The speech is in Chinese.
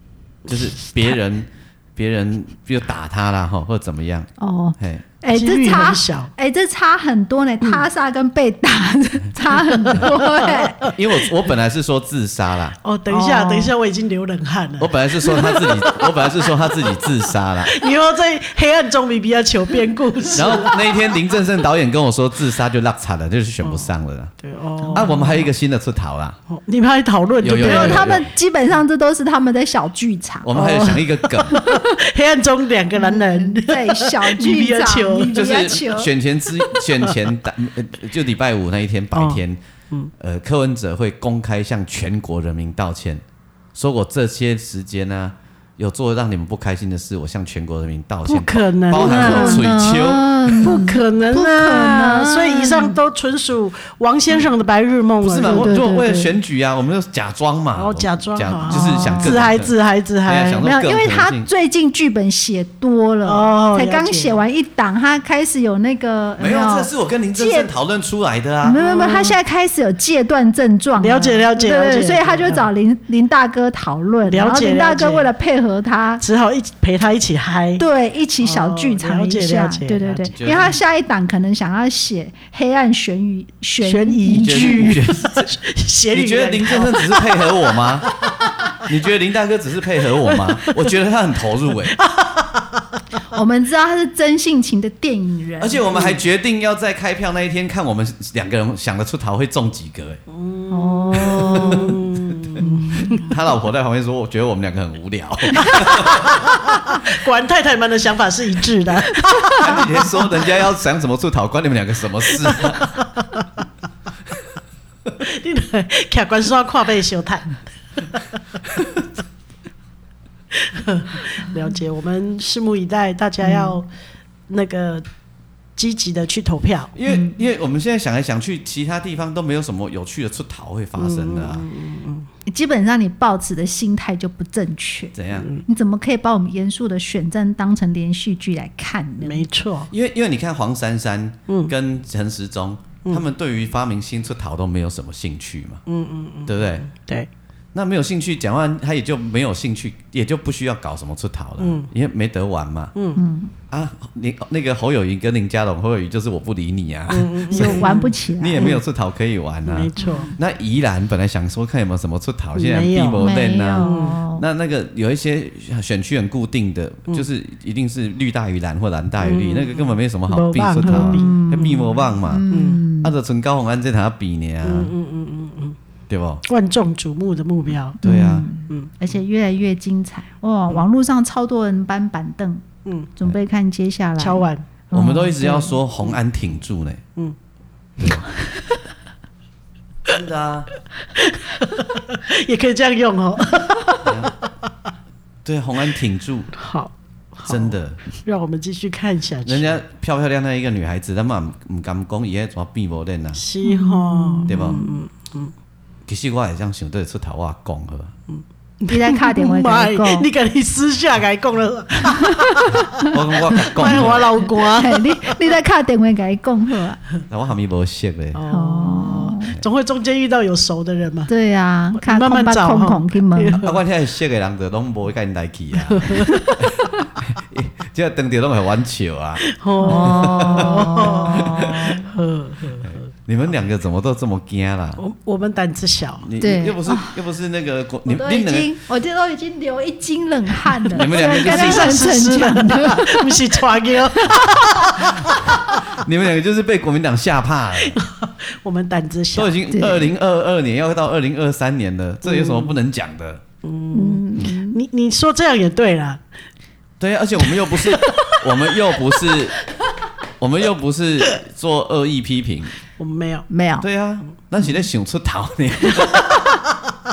就是别 人别人就打他啦哈，或者怎么样？哦，嘿，哎，几率这差很嗯小。哎、这差很多呢，他杀跟被打、 差很多哎、因为我我本来是说自杀啦，哦，等一下，哦等一下，我已经流冷汗我了。本来是说他自己，我本来是说他自己自杀 啦。以后在黑暗中比比较求编故事 然。后那一天林正盛导演跟我说自杀就落惨了，就是选不上了啦。对哦，啊，我们还有一个新的出逃啦，哦你们还讨论对不有没有有，对？他们基本上这都是他们的小剧场，哦我们还有想一个 梗，黑暗中两个男人，对小 剧你比较场，球你就比较是球选前之选前打呃就礼拜五那一天白哦天，嗯呃，柯文哲会公开向全国人民道歉，说我这些时间呢、有做让你们不开心的事，我向全国人民道歉，不可能啊包含我水丘。不可能不可啊！能所以以上都纯属王先生的白日梦不了是嘛？对我对如果对为了对选举啊，我们就假装嘛，哦我假装假好就是想更自嗨自嗨自对啊嗨想，没有，更因为可他信最近剧本写多了，哦才了刚解写完一档，他开始有那个没有，啊这是我跟林正借盛讨论出来的啊没。有没有没有，他现在开始有戒断症状了解了解对对了解嗯所以他就找林林大哥讨论，了解然后林大哥了解为了配合他，只好一起陪他一起嗨。对，一起小剧场哦了一解下，了解对对了对解，因为他下一档可能想要写黑暗悬疑悬疑疑 你觉得你剧，觉得写你觉得 林正盛只是配合我吗？ 你觉得林大哥只是配合我吗？ 我觉得他很投入哎、我们知道他是真性情的电影人而，且我们还决定要在开票那一天看我们两个人想得出逃会中几个哎、哦， 他老婆在旁边说，我觉得我们两个很无聊。果然太太们的想法是一致的。 前几天说人家要想什么出逃，关你们两个什么 事、啊？你来卡关刷跨背修探。 了解，我们拭目以待，大家嗯要那个积极的去投票。因为因为我们现在想来想去，其他地方都没有什么有趣的出逃会发生的啊。基本上你抱持的心态就不正确，怎样？你怎么可以把我们严肃的选战当成连续剧来看呢？没错，因为因为你看黄珊珊跟陈时中，他们对于发明新出逃都没有什么兴趣嘛，嗯嗯嗯，对不对？对，那没有兴趣，讲完他也就没有兴趣，也就不需要搞什么出逃了，嗯因为没得玩嘛，嗯嗯啊，你那个侯友谊跟林佳龙，侯友谊就是我不理你啊，嗯就玩不起来你。也没有出逃可以玩啊没。错，那宜兰本来想说看有没有什么出逃，现在没有嗯闭不没练啊。有，那那个有一些选区很固定的，就是一定是绿大于蓝或蓝大于绿，那个根本没什么好嗯没避办出逃法嗯嗯啊，那避魔棒嘛，啊，就纯高红安这台比呢啊，对不？万众瞩目的目标。对啊，而且越来越精彩哇！网络上超多人搬板凳，嗯，准备看接下来。敲碗，嗯我们都一直要说红安挺住呢。嗯，真的啊，也可以这样用 哦。对，红安挺住，好，好 真，的。让我们继续看下去。人家漂漂亮亮一个女孩子，她嘛唔敢讲伊迄怎变无练啊，是吼，对不？嗯嗯。其实我也这样想，对，出头我也讲好吧。你在卡点位妈 跟你的讲 Oh 你跟你私下来讲了，我讲我甲卖讲我好，老瓜嘿，你你在卡点位跟你讲好啊？但我还没无熟嘞。哦， 总会中间遇到有熟的人嘛。对 呀、啊，卡慢慢空找巴空哈空去问。啊，我遐熟的人就拢无甲因来去啊，即当着拢会玩笑啊。 哦，你们两个怎么都这么惊啦？我哦我们胆子小，你对又不是又不是那个国，你我你都们已两个经，我这都已经流一斤冷汗了。 你们两个就是刚刚很逞强的， 不是传给我你们两个就是被国民党吓怕了，我们胆子小都已。经对二零二二年要到二零二三年了，这有什么不能讲的？你你说这样也对啦，对啊，而且我们又不是，我们又不是，我们又不是做恶意批评，我们没有。 没有，对啊，那是在想出逃呢。